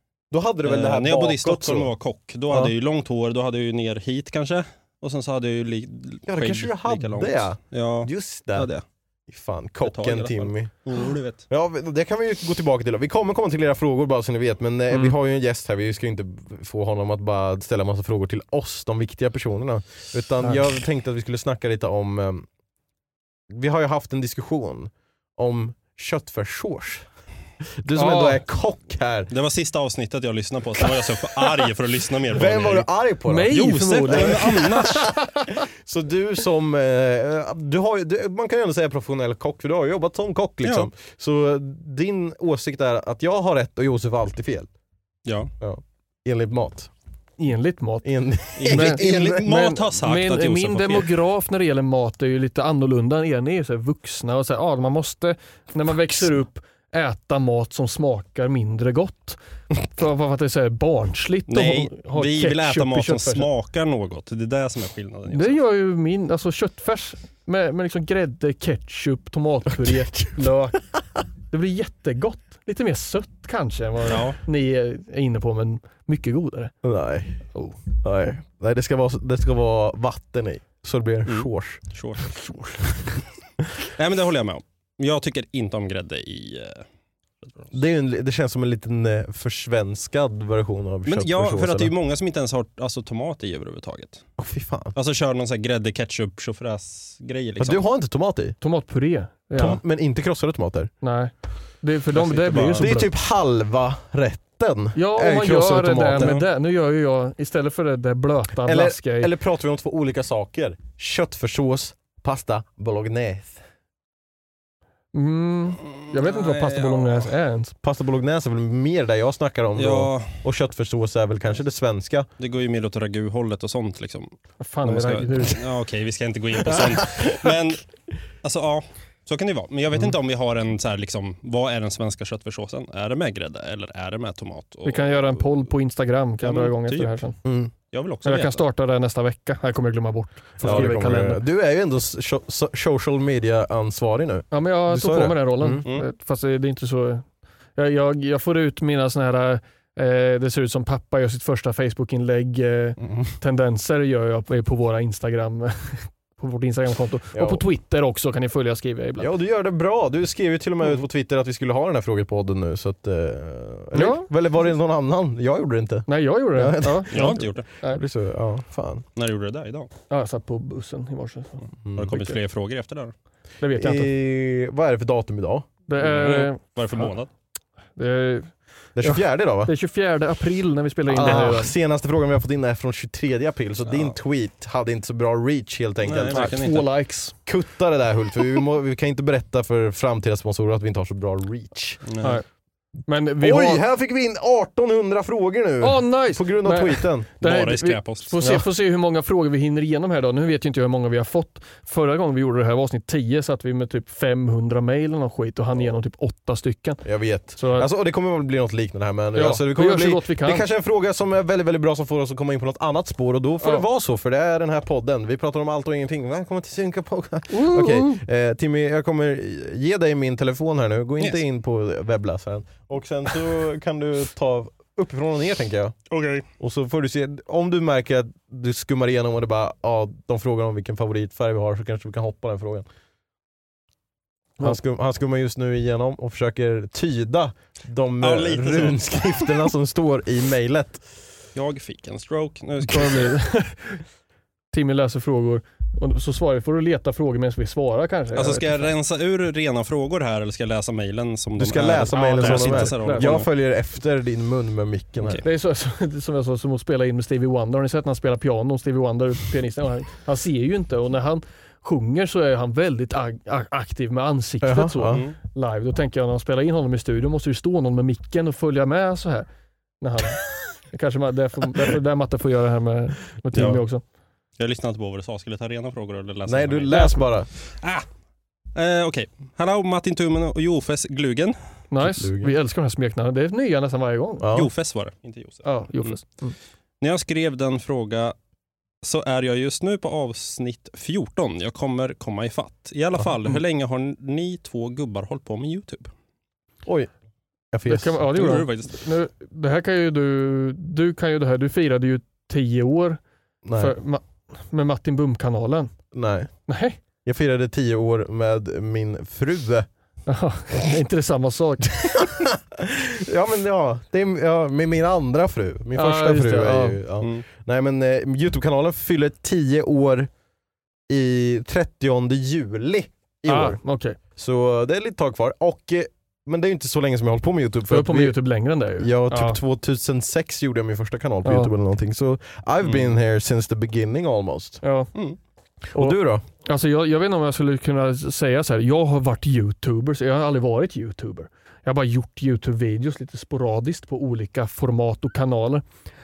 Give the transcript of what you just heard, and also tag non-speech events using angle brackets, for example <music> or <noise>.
Då hade du väl det eh, här när jag bodde i bakåt Stockholm så? och var kock, då Ja. hade jag ju långt hår, då hade jag ju ner hit kanske. Och sen så hade jag ju li- Ja, det skägg kanske du hade lika långt. ja. Ja, Just det det. hade jag. Fan, Ett tag i alla kocken fall. Timmy. Jo, du vet. Ja, det kan vi ju gå tillbaka till. Vi kommer komma till era frågor bara så ni vet, men eh, Mm. vi har ju en gäst här. Vi ska ju inte få honom att bara ställa massa frågor till oss, de viktiga personerna. Utan Tack. jag tänkte att vi skulle snacka lite om, eh, vi har ju haft en diskussion om köttfärssås. Du som Ja. ändå är kock här, Det var sista avsnittet jag lyssnade på, sen var jag så för arg för att lyssna mer på vem var du det. arg på då? Mig? Josef, Förmodligen. <laughs> vem annars? Så du som, eh, du har, ju- du, man kan ju ändå säga professionell kock för du har ju jobbat som kock liksom. Så eh, din åsikt är att jag har rätt och Josef har alltid fel, Ja. enligt mat. Enligt mat. En, Enligt, enligt mat har sagt men, att Josef Min har fel. demograf när det gäller mat är ju lite annorlunda än er. Ni är ju så här vuxna och så här, ah, man måste när man växer upp äta mat som smakar mindre gott. För, för att det är så här barnsligt att Nej, ha- ha vi vill ketchup i äta mat som köttfärsen. smakar något. Det är det som är skillnaden. Josef. Det gör ju min, alltså köttfärs med, med liksom grädde, ketchup, <laughs> tomatpuré, lök. Det blir jättegott. Lite mer sött kanske än vad Ja. ni är inne på men mycket godare. nej. Oh. nej. Nej, det ska, vara, det ska vara vatten i. Så det blir Mm. sås. Sure. Nej men det håller jag med om. Jag tycker inte om grädde i... eh, Det, är ju en, det känns som en liten eh, försvenskad version av Men ja, köttfärssås, för att det är eller? många som inte ens har alltså, tomat i överhuvudtaget. Åh, fy fan. Alltså kör någon sån här grädde, ketchup, tjofräs-grej Fast liksom. Du har inte tomat i? Tomatpuré? Ja. Tom, men inte krossade tomater? Nej. Det, för Jag de, sitter det blir bara- ju så Det är blött. typ halva rätten. Ja, är om man krossade gör det där tomater. med det. Nu gör ju jag, istället för det där blöta Eller, blaskiga i- eller pratar vi om två olika saker? Köttfärssås, pasta, bolognese. mm, Jag vet inte vad pasta Nej, ja. bolognese är ens. Pasta bolognese är väl mer det jag snackar om då. Ja, Och köttfärssås är väl kanske det svenska. det går ju mer åt ragu-hållet och sånt liksom. Vad fan Om är man det ska... här? Det är- Ja, okej, vi ska inte gå in <laughs> på sånt. Men alltså ja, så kan det ju vara. Men jag vet Mm. inte om vi har en så här liksom, vad är den svenska köttfärssåsen? Är det med grädde eller är det med tomat? Och... Vi kan göra en poll på Instagram, kan Ja, jag men dra igång efter typ. det här sen. Jag vill också Eller jag veta. kan starta det nästa vecka. Jag kommer jag glömma bort. Mm. Får Ja, det skriva i kommer du kalendern. göra. du är ju ändå so so social media ansvarig nu. Ja, men Du jag sa tog på det. mig den rollen. Mm. Mm. Fast det är inte så... Jag, jag, jag får ut mina såna här, eh, det ser ut som pappa gör sitt första Facebook-inlägg. Eh, Mm. tendenser gör jag på, på våra Instagram, <laughs> på vårt Instagram-konto. Ja. Och på Twitter också kan ni följa och skriva ibland. Ja, och du gör det bra. Du skrev ju till och med ut på Twitter att vi skulle ha den här frågepodden nu. Så att, eh, Ja. eller, eller var det någon annan? Jag gjorde det inte. Nej, jag gjorde det. Ja. Jag har inte gjort det. Det blir så, ja, fan. När gjorde du det där idag? Ja, jag satt på bussen i morse. så Mm. Har det kommit fler frågor efter det? här? Det vet jag inte. I, vad är det för datum idag? Det är, Vad är det för Ja. månad? det är, Det är 24 idag va? det är 24 april när vi spelar in det här. Ah, senaste frågan vi har fått in är från 23 april, så din tweet hade inte så bra reach helt enkelt. Nej, verkligen Två inte. likes. Kutta det där Hult, för vi, må, vi kan inte berätta för framtida sponsorer att vi inte har så bra reach. Nej. Nej. Men vi Oj, har... här fick vi in 1800 frågor nu! Åh, nice! På grund av Men- tweeten. Det här- Bara i vi- skräppost. Får se, får se hur många frågor vi hinner igenom här idag. Nu vet ju inte jag hur många vi har fått. Förra gången vi gjorde det här var avsnitt 10 så att vi med typ 500 mejl eller någon skit och hann igenom typ 8 stycken. Jag vet. Så, Alltså, och det kommer väl bli något liknande här men Ja, alltså, det, vi kommer gör så bli, gott vi kan. det kanske är en fråga som är väldigt, väldigt bra som får oss att komma in på något annat spår och då får Ja. det vara så för det är den här podden. Vi pratar om allt och ingenting. Välkommen till <laughs> Synka Podcast. Okej, eh, Timmy jag kommer ge dig min telefon här nu. Gå inte Yes. in på webbläsaren. Och sen så kan du ta uppifrån och ner tänker jag. Okej. Och så får du se, om du märker att du skummar igenom och det bara, ja de frågar om vilken favoritfärg vi har så kanske vi kan hoppa den frågan. Han, skum, han skummar just nu igenom och försöker tyda de Ja, eh, lite så. runskrifterna som står i mejlet. Jag fick en stroke. Nu ska... Kommer det bli. Timmy läser frågor och så svarar vi. Får du leta frågor medan vi svarar kanske? Alltså vet ska jag rensa ur rena frågor här eller ska jag läsa mejlen som Du de ska är? läsa Ja, mejlen som där de sitter är. så här och- Jag följer efter din mun med micken här. Okej. Det är så, så, <laughs> som jag sa, som att spela in med Stevie Wonder. Har ni sett när han spelar piano? Stevie Wonder, pianisten, han, han ser ju inte och när han sjunger så är han väldigt ag- a- aktiv med ansiktet Jaha, så ja. Mm. live. <laughs> Då tänker jag när han spelar in honom i studion måste det ju stå någon med micken och följa med så här. När han, Kanske ma- där, får, där, får, där Matte får göra det här med, med Timmy Ja. också. Jag lyssnade inte på vad du sa. Skulle jag ta rena frågor eller läsa? Nej, mina du mejl? läs bara. Ah! Eh, Okej. Hallå Martin Tummen och Jofes Glugen. Nice. Duger. Vi älskar de här smeknamnen. Det är nya nästan varje gång. Ja. Jofes var det, inte Josef. Ja, Jofes. Mm. När jag skrev den fråga så är jag just nu på avsnitt 14. Jag kommer komma i fatt. I alla fall, Mm. hur länge har ni två gubbar hållit på med YouTube? Oj. Jag Det, fes. kan, ja, det gjorde du de. faktiskt. nu, det här kan ju du, du kan ju det här. Du firade ju tio år Nej. för, ma, med Martin Bum-kanalen. Nej. Nej, Jag firade tio år med min fru. Jaha, det är inte det samma sak. Ja men ja, det är, ja med min andra fru. Min Ja, första just fru det, är ja. ju... Ja. Mm. Nej men eh, Youtube-kanalen fyller 10 år i 30 juli <laughs> i år. Ah, Okej, Så det är lite tag kvar. Och, eh, men det är ju inte så länge som jag har hållit på med Youtube. för jag att på med vi- Youtube Ah. längre än det ju. Ja, typ Ja. 2006 gjorde jag min första kanal på Ja. Youtube eller någonting. Så I've Mm. been here since the beginning almost. Ja. Mm. Och, du då? Alltså jag, jag vet inte om jag skulle kunna säga så här. jag har varit youtuber, så jag har aldrig varit youtuber. Jag har bara gjort youtube-videos lite sporadiskt på olika format och kanaler.